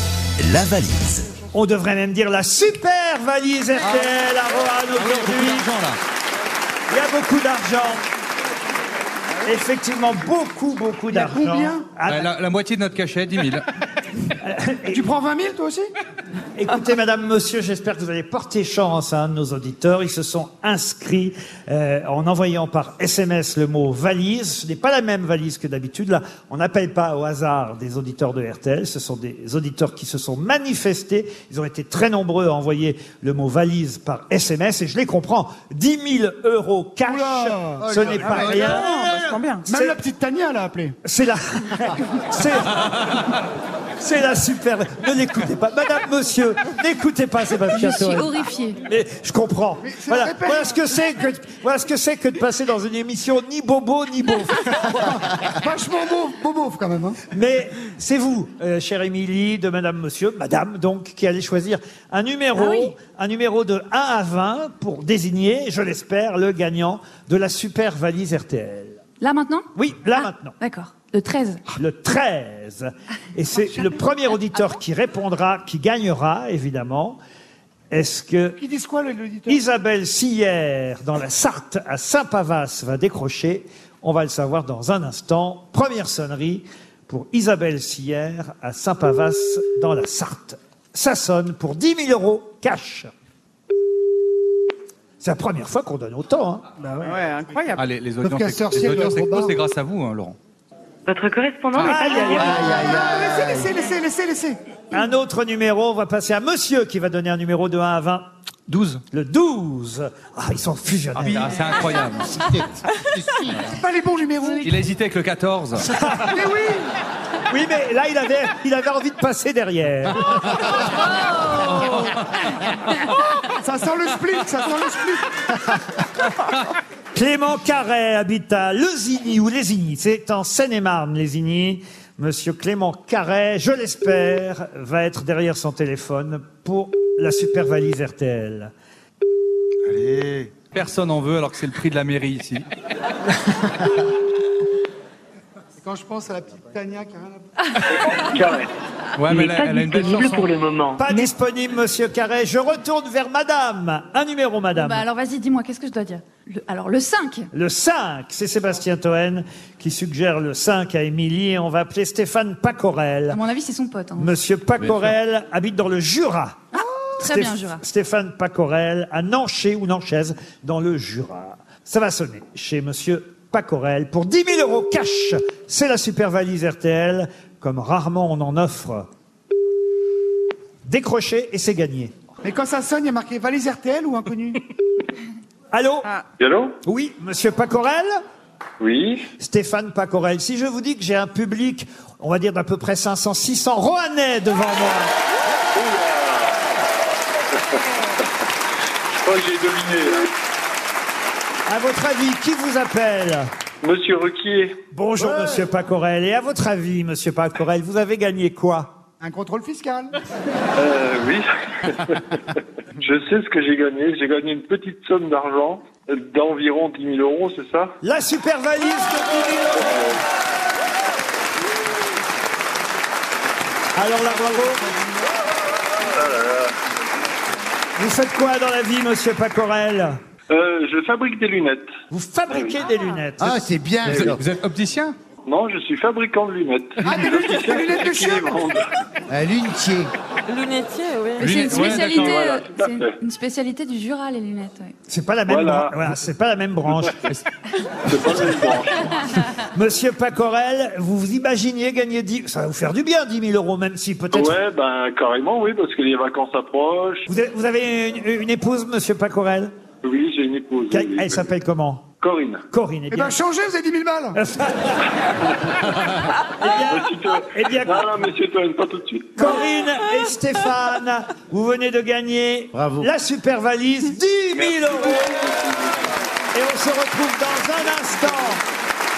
la valise. On devrait même dire la super valise RTL à Roanne Ah aujourd'hui. Il y a beaucoup d'argent. Effectivement, beaucoup, beaucoup d'argent. combien Ah, Euh, la, la moitié de notre cachet, 10 000. Tu prends 20 000 toi aussi Écoutez, madame, monsieur, j'espère que vous allez porter chance à un de nos auditeurs. Ils se sont inscrits euh, en envoyant par SMS le mot valise. Ce n'est pas la même valise que d'habitude. Là, on n'appelle pas au hasard des auditeurs de RTL. Ce sont des auditeurs qui se sont manifestés. Ils ont été très nombreux à envoyer le mot valise par SMS et je les comprends. 10 000 euros cash, ce n'est pas rien. Même C'est- la petite Tania l'a appelé. C'est la... C'est... C'est la super... Ne l'écoutez pas. Madame, monsieur, n'écoutez pas Sébastien Je suis Toen. horrifiée. Mais je comprends. c'est la Voilà, répète. voilà ce que c'est que voilà ce que c'est que de passer dans une émission ni bobo ni beauf. Vachement beau, beau beauf quand même. hein. Mais c'est vous, euh, chère Émilie, de Madame Monsieur, Madame donc, qui allez choisir un numéro, Ah oui. un numéro de 1 à 20 pour désigner, je l'espère, le gagnant de la super valise RTL. Là maintenant Oui, là Ah, maintenant. D'accord. Le 13. le 13. Et c'est le premier auditeur qui répondra, qui gagnera, évidemment. Est-ce que Ils disent quoi le- l'auditeur Isabelle Sillère, dans la Sarthe, à Saint-Pavas, va décrocher On va le savoir dans un instant. Première sonnerie pour Isabelle Sillère, à Saint-Pavas, dans la Sarthe. Ça sonne pour 10 000 euros cash. C'est la première fois qu'on donne autant. hein. Ah, les, les audiences, Sauf qu'à ex- Sorcier, les audiences le explosent, robot. c'est grâce à vous, hein, Laurent. Votre correspondant n'est pas Aïe, aïe, aïe. Ah, Laissez, laissez, laissez, laissez, laissez. Un autre numéro, on va passer à monsieur qui va donner un numéro de 1 à 20. 12. Le 12. Ah, ils sont fusionnels. Ah, c'est incroyable. C'est pas les bons numéros. Ah, Il a hésité avec le 14. Mais oui Oui, mais là, il avait, il avait envie de passer derrière. Ça sent le split, ça sent le split. Clément Carré habite à Lezigny ou Lézigny. C'est en Seine-et-Marne, Lézigny. Monsieur Clément Carré, je l'espère, va être derrière son téléphone pour la super valise RTL. Personne en veut alors que c'est le prix de la mairie ici. Quand je pense à la petite Tania qui a rien à Carré. Ouais, Il Ah, mais n'est elle, a- pas elle a une belle disponible chanson. pour le moment. Pas disponible, monsieur Carré. Je retourne vers madame. Un numéro, madame. Bah alors vas-y, dis-moi, qu'est-ce que je dois dire Le- Alors le 5. Le 5, c'est Sébastien Toen qui suggère le 5 à Émilie et on va appeler Stéphane À Pacorel. mon avis, c'est son pote. hein. Monsieur Pacorel habite dans le Jura. Très bien, Stéph- Jura. Stéphane Pacorel à Nanché ou Nanchaise dans le Jura. Ça va sonner chez monsieur Pacorel pour 10 000 euros cash. C'est la super valise RTL, comme rarement on en offre. Décrochez et c'est gagné. foutre. Mais quand ça sonne, il y a marqué valise RTL ou inconnu Allô Ah. Allô Oui, monsieur Pacorel Oui. Stéphane Pacorel. Si je vous dis que j'ai un public, on va dire d'à peu près 500, 600 Roanais devant moi. Oh, j'ai dominé. À votre avis, qui vous appelle Monsieur Requier, Bonjour, monsieur Pacorel. Et à votre avis, monsieur Pacorel, vous avez gagné quoi Un contrôle fiscal. euh, oui. Je sais ce que j'ai gagné. J'ai gagné une petite somme d'argent euh, d'environ 10 000 euros, c'est ça La super valise de 10 000 euros. Alors là, bravo. Vous faites quoi dans la vie, monsieur Pacorel euh, Je fabrique des lunettes. Vous fabriquez des lunettes. Ah, c'est bien. Vous êtes, vous êtes opticien Non, je suis fabricant de lunettes. Ah, des lunettes, des lunettes de Qui les chien vend. Un lunetier. Lunetier, oui. Mais C'est une Lunette- ouais, spécialité, d'accord, voilà, euh, tout à c'est fait. une spécialité du Jura, les lunettes. ouais. C'est pas la même. Voilà. bran- Voilà, c'est pas la même branche. C'est pas la même branche. Monsieur Pacorel, vous vous imaginiez gagner 10... Ça va vous faire du bien, 10 000 euros, même si peut-être... Ouais, ben carrément, oui, parce que les vacances approchent. Vous avez, vous avez une, une épouse, monsieur Pacorel Oui, j'ai une épouse. Quelle- oui. Elle s'appelle comment Corinne. Corinne, eh Eh bien. ben changez, vous avez 10 000 balles. eh bien, Monsieur Toen. eh bien, Non, non, monsieur Toen, pas tout de suite. Corinne et Stéphane, vous venez de gagner Bravo. la super valise 10 000 euros. Et on se retrouve dans un instant